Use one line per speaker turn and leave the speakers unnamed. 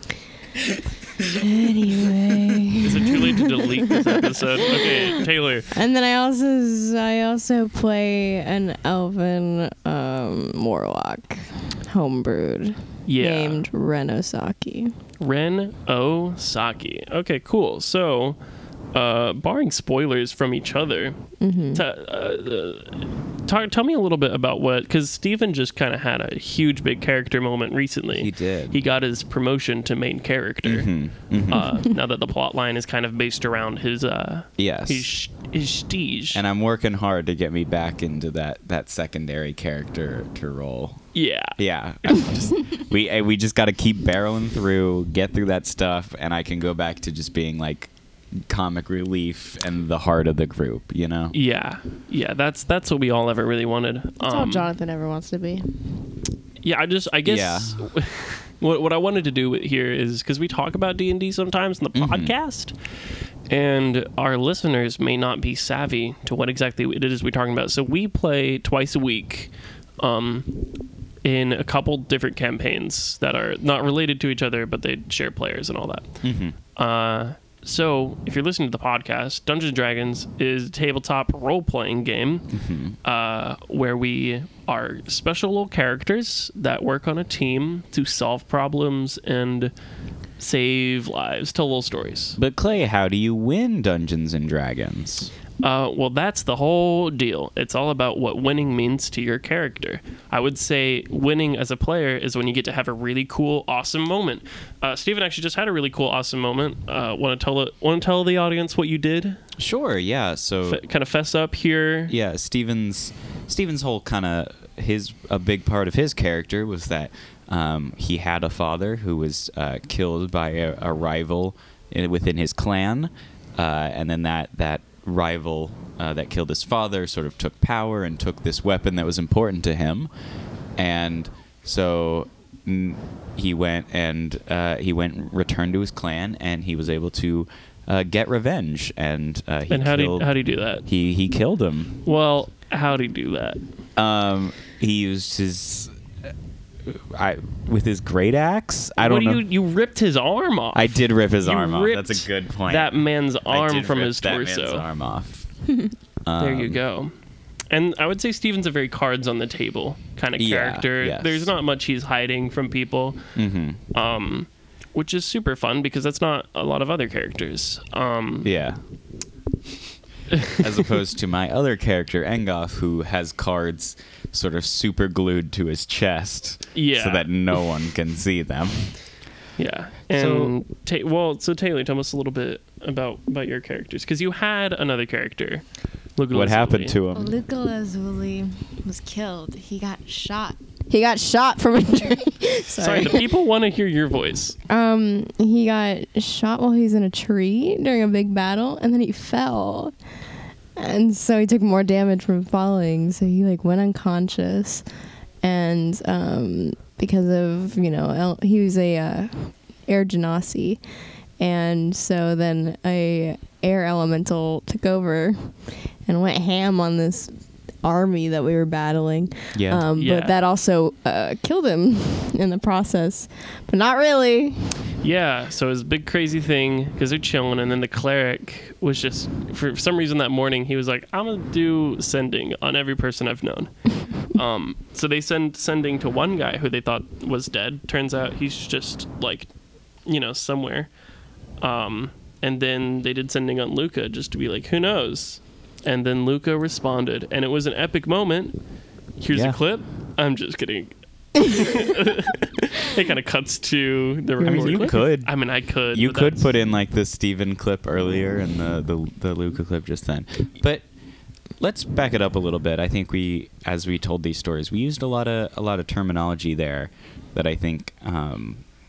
Anyway.
Is it too late to delete this episode? Okay, Taylor.
and then I also I also play an elven um, warlock, homebrewed,
Yeah.
named Renosaki.
Ren Osaki. Okay, cool. So, uh, barring spoilers from each other, t- uh, uh, talk, tell me a little bit about what, because Steven just kind of had a huge big character moment recently.
He did. Mm-hmm.
He got his promotion to main character. Uh, now that the plot line is kind of based around his uh,
Yes.
his sh- his stige.
and I'm working hard to get me back into that that secondary character to role.
yeah.
Yeah, I'm just, we eh, we just got to keep barreling through, get through that stuff, and I can go back to just being like comic relief and the heart of the group. You know?
Yeah, yeah, that's that's what we all ever really wanted.
That's
Um,
all Jonathan ever wants to be.
Yeah, I just I guess what what I wanted to do here is because we talk about D and D sometimes in the podcast, and our listeners may not be savvy to what exactly it is we're talking about. So we play twice a week. Um, in a couple different campaigns that are not related to each other, but they share players and all that. Uh, so, if you're listening to the podcast, Dungeons and Dragons is a tabletop role playing game uh, where we are special little characters that work on a team to solve problems and save lives, tell little stories.
But Clay, how do you win Dungeons and Dragons?
Uh, well, that's the whole deal. It's all about what winning means to your character. I would say winning as a player is when you get to have a really cool, awesome moment. Uh, Steven actually just had a really cool, awesome moment. Uh, want to tell the want to tell the audience what you did?
Sure. Yeah. So
F- kind of fess up here.
yeah steven's steven's whole kind of his a big part of his character was that um, he had a father who was uh, killed by a, a rival i- within his clan uh, and then that that rival uh, that killed his father sort of took power and took this weapon that was important to him and so mm, he went and uh, he went and returned to his clan and he was able to uh, get revenge and uh, he
and how do
killed-
how do you do that?
he he killed him
Well, how do you do that?
um, he used his, uh, I with his great axe. I
what
don't
do
know.
you you ripped his arm off?
I did rip his
You
arm off.
ripped
That's a good point.
That man's
I
arm
did
from
rip
his
that
torso.
Man's Um, arm off.
There you go. And I would say Steven's a very cards on the table kind of
Yeah,
character.
yes.
There's not much he's hiding from people, mm-hmm. um, which is super fun because that's not a lot of other characters. Um,
Yeah. As opposed to my other character Engoff, who has cards sort of super glued to his chest,
Yeah.
so that no one can see them.
yeah. And ta- well, so Taylor, tell us a little bit about about your characters because you had another character. Look
What happened to him?
Luca Lazuli was killed. He got shot. He got shot from a tree.
Sorry,
Sorry.
the people want to hear your voice.
Um, he got shot while he was in a tree during a big battle, and then he fell, and so he took more damage from falling. So he like went unconscious, and um, because of you know el- he was a uh, air genasi, and so then a air elemental took over and went ham on this army that we were battling.
Yeah.
Um,
Yeah.
But that also uh, killed him in the process, but not really.
Yeah, so it was a big crazy thing because they're chilling, and then the cleric was just for some reason that morning he was like, "I'm gonna do sending on every person I've known." um, so they send sending to one guy who they thought was dead. Turns out he's just like, you know, somewhere. Um, and then they did sending on Luca just to be like, "Who knows?" And then Luca responded, and it was an epic moment. Here's
Yeah.
a clip. I'm just kidding. it kind of cuts to the.
mean,
recording.
you could.
I mean, I could.
You
but
could
that's-
put in like the Steven clip earlier and the, the the Luca clip just then. But let's back it up a little bit. I think we as we told these stories, we used a lot of a lot of terminology there that I think um,